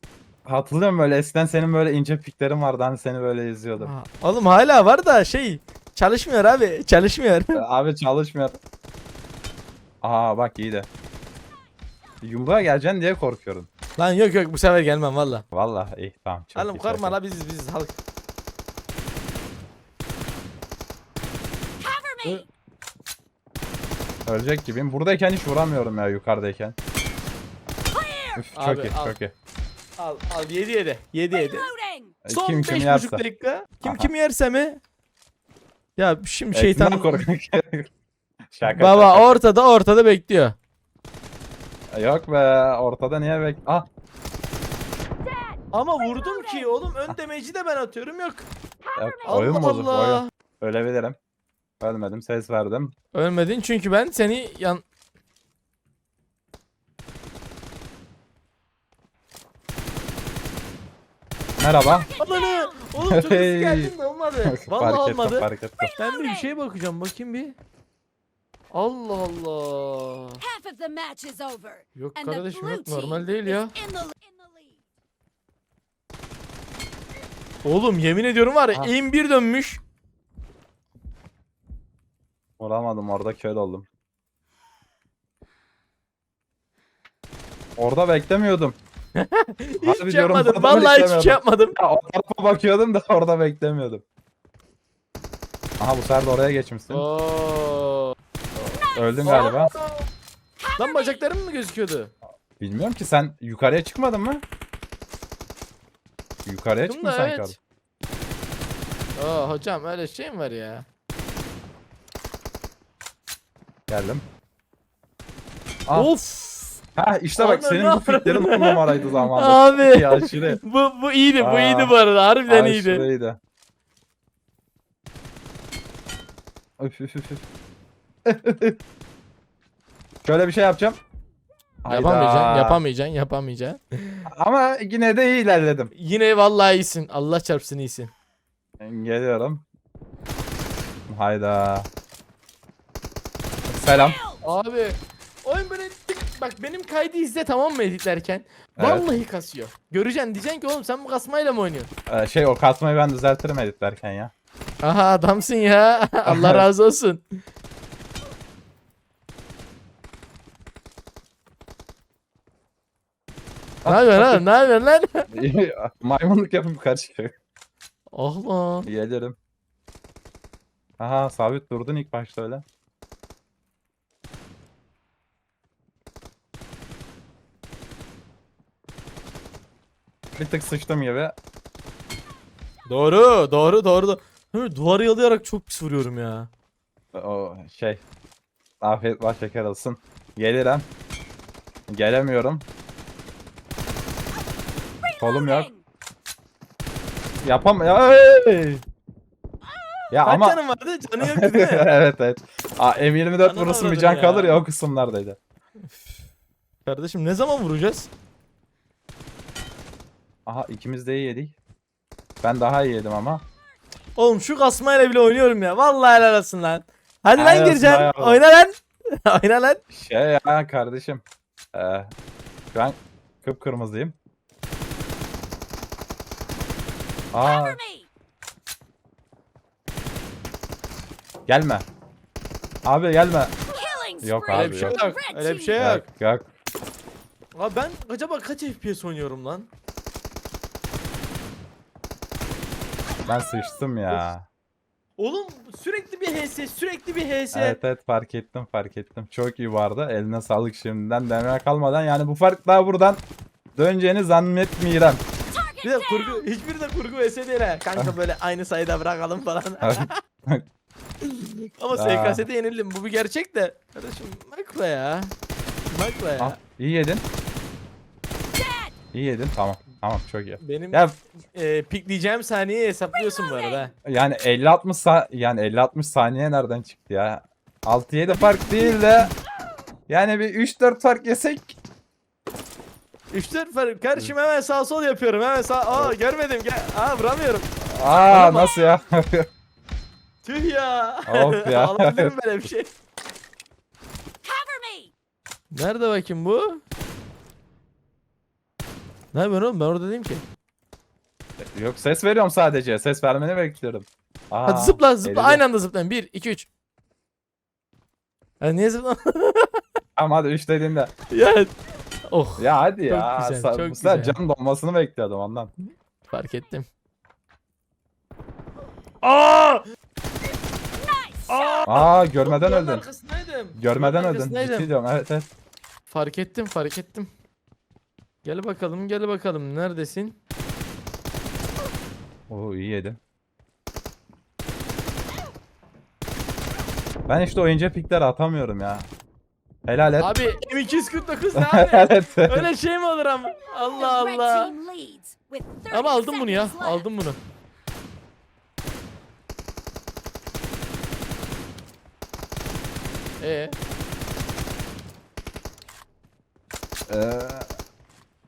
Hatırlıyorum böyle eskiden senin böyle ince piklerin vardı hani seni böyle izliyordum. Aa, Oğlum hala var da şey çalışmıyor abi çalışmıyor. Abi çalışmıyor. Aa bak iyi de. Yumruğa geleceksin diye korkuyorum. Lan yok yok bu sefer gelmem valla. Vallahi iyi tamam. Çok Oğlum iyi, çok korkma iyi. la biziz biziz halk. Me. Ölecek gibiyim. Buradayken hiç vuramıyorum ya yukarıdayken. Üf, çok Abi, iyi al. çok iyi. Al al 7 7 7 7. Reloading. Son kim kim 5,5 yerse. dakika. Kim Aha. kim yerse mi? Ya şimdi Şeytan şaka Baba şaka. ortada ortada bekliyor. Yok be ortada niye bek... Ah Ama vurdum ki oğlum ön demeci de ben atıyorum yok. yok, oyun Allah bozuk Allah. oyun. Ölebilirim. Ölmedim ses verdim. Ölmedin çünkü ben seni yan... Merhaba. Ananı! Oğlum çok hızlı Hey. geldin de olmadı. Vallahi fark ettim olmadı. fark ettim. Ben bir, şeye bakacağım bakayım bir. Allah Allah. Half of the match is over. Yok And the kardeşim blue yok normal team değil ya. is in the, in the lead. Oğlum yemin ediyorum var ya Ha. aim bir dönmüş. Vuramadım orada kör oldum. Orada beklemiyordum. Hiçbir Harbi diyorum, yapmadım. orada Vallahi beklemiyordum. yapmadım. Ya, o tarafa bakıyordum da orada beklemiyordum. Aha bu sefer de oraya geçmişsin. Oo. Öldün galiba. Lan bacaklarım mı gözüküyordu? Bilmiyorum ki sen yukarıya çıkmadın mı? Yukarıya Çıktım çıktın da sanki evet. Aa hocam öyle şey mi var ya? Geldim. Ah. Of. Ha işte bak Ana, senin bu fiklerin on numaraydı zamanında. Abi. Ya aşırı. Bu bu iyiydi bu Aa. iyiydi bu arada harbiden iyiydi. Aşırıydı. Üf üf üf. Şöyle bir şey yapacağım. Hayda. Yapamayacaksın, yapamayacaksın, yapamayacaksın. Ama yine de iyi ilerledim. Yine vallahi iyisin. Allah çarpsın iyisin. Geliyorum. Hayda. Selam. Abi oyun böyle tık bak benim kaydı izle tamam mı editlerken. Evet. Vallahi kasıyor. Göreceksin diyeceksin ki oğlum sen bu kasmayla mı oynuyorsun? Ee, şey o kasmayı ben düzeltirim editlerken ya. Aha adamsın ya. Allah razı olsun. ne yapıyorsun lan? Ne yapıyorsun lan? Maymunluk yapıp kaçıyor. lan. Gelirim. Aha sabit durdun ilk başta öyle. Bir tık sıçtım gibi. Doğru, doğru, doğru. da- Hı, duvarı yalayarak çok pis vuruyorum ya. O şey. Afiyet baş şeker olsun. Gelirim. Gelemiyorum. Kolum yok. Yapam ya. ey! Ya Kaç ama canın vardı? Canı yok değil mi? evet evet. Aa, M24 Anam vurursun bir avradım can ya. kalır ya o kısımlardaydı. Kardeşim ne zaman vuracağız? Aha ikimiz de iyi yedik. Ben daha iyi yedim ama. Oğlum şu kasmayla bile oynuyorum ya. Vallahi helal olsun lan. Hadi Helal lan olsun, gireceğim. helal olsun. Oyna lan. Oyna lan. Şey ya kardeşim. Ee, şu an kıpkırmızıyım. Aa Cover me. gelme. Abi gelme. Killing Yok spree abi, Öyle bir şey yok. yok. Öyle bir şey yok. Yok yok. Abi ben acaba kaç FPS oynuyorum lan? Ben sıçtım ya. Oğlum sürekli bir HS, sürekli bir HS. Evet evet fark ettim fark ettim. Çok iyi vardı. Eline sağlık şimdiden demeye kalmadan. Yani bu fark daha buradan döneceğini zannetmiyorum. Bir de kurgu, hiçbiri de kurgu vs değil ha. Kanka böyle aynı sayıda bırakalım falan. Ama. SKS'de yenildim. Bu bir gerçek de. Kardeşim makro ya. Makro ya. Ah, iyi yedin. İyi yedin tamam. Tamam çok iyi. Benim Ya e, pikleyeceğim saniyeyi hesaplıyorsun bu arada. yani 50 60 sa yani 50 60 saniye nereden çıktı ya? 6 7 fark değil de yani bir 3 4 fark yesek 3-4 fark. Kardeşim hemen sağ sol yapıyorum. Hemen sağ. Aa görmedim. Gel. Aa vuramıyorum. aa nasıl ya? Tüh ya. Of ya. Olabilir mi böyle bir şey? Cover me. Nerede bakayım bu? Ne yapıyorsun oğlum? Ben orada değilim ki. Yok ses veriyorum sadece. Ses vermeni bekliyorum. Aa, Hadi zıpla zıpla. eridi. Aynı anda zıplayın. 1, 2, 3. Ya niye zıpla? Ama hadi 3 dediğinde. ya. Oh. Ya hadi ya. güzel, Sa- çok bu sefer güzel. canın donmasını bekliyordum ondan. Fark ettim. Aa! Aa görmeden Duvarın öldün. arkasındaydım. Görmeden Duvarın öldün. arkasındaydım. Ciddi diyorum evet evet. Fark ettim, fark ettim. Gel bakalım, gel bakalım. Neredesin? Oo iyi yedin. Ben işte oyuncu pikler atamıyorum ya. Helal et. Abi M249 ne abi? Helal et. Öyle şey mi olur ama? Allah Allah red Allah. team leads with 30 Ama aldım bunu ya. Aldım bunu. Ee, Ee,